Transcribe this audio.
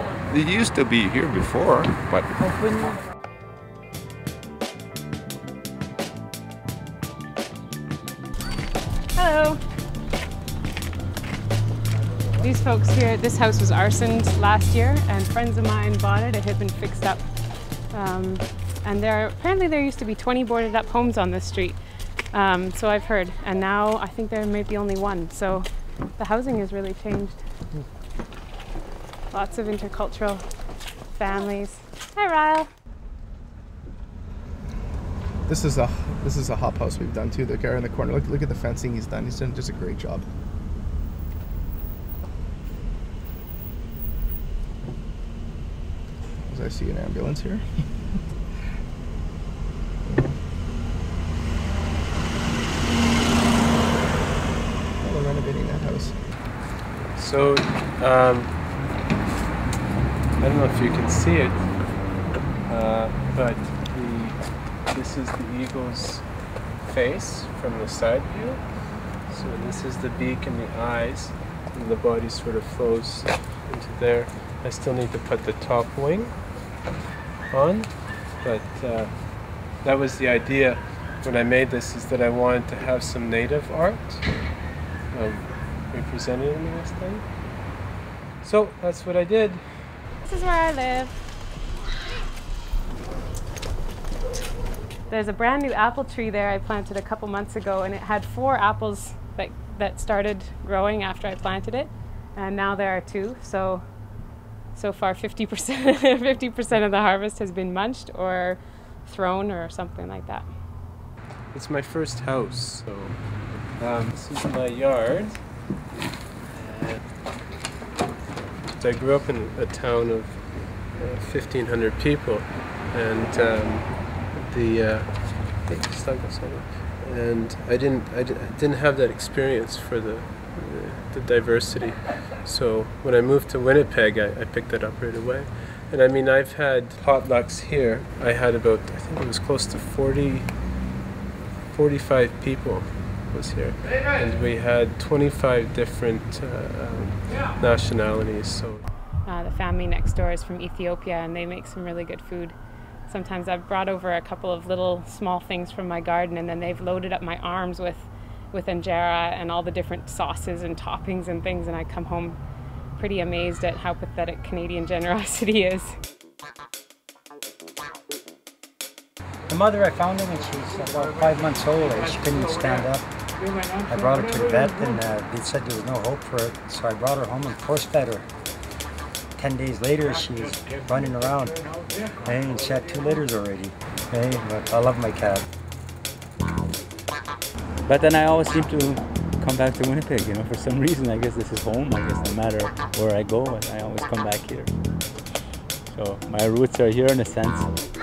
It used to be here before, but These folks here, this house was arsoned last year, and friends of mine bought it. It had been fixed up. Um, and there, apparently there used to be 20 boarded up homes on this street. Um, so I've heard. And now I think there may be only one. So the housing has really changed. Lots of intercultural families. Hi, Ryle. this is a this is a hop house we've done too. The guy in the corner. Look look at the fencing he's done. He's done just a great job. I see an ambulance here. Oh, they're renovating that house. So, um, I don't know if you can see it, uh, but the, this is the eagle's face from the side view. So this is the beak and the eyes, and the body sort of flows into there. I still need to put the top wing on, but uh, that was the idea when I made this, is that I wanted to have some native art um, represented in this thing. So that's what I did. This is where I live. There's a brand new apple tree there I planted a couple months ago, and it had four apples that, that started growing after I planted it, and now there are two. So, so far, 50%, 50% of the harvest has been munched or thrown or something like that. it's my first house. So um, this is my yard. And I grew up in a town of uh, 1,500 people, and um, the uh, and I didn't I didn't have that experience for the the, diversity. So when I moved to Winnipeg, I, I picked that up right away. And I mean, I've had potlucks here. I had about, I think it was close to 40, 45 people was here. And we had 25 different uh, um, nationalities. So uh, the family next door is from Ethiopia and they make some really good food. Sometimes I've brought over a couple of little small things from my garden and then they've loaded up my arms with with injera and all the different sauces and toppings and things, and I come home pretty amazed at how pathetic Canadian generosity is. The mother, I found her when she was about five months old and she couldn't stand up. I brought her to the vet and uh, they said there was no hope for it, so I brought her home and force fed her. Ten days later, she was running around. and she had two litters already. Hey, but I love my cat. But then I always seem to come back to Winnipeg, you know, for some reason. I guess this is home. I guess no matter where I go, I always come back here. So my roots are here in a sense.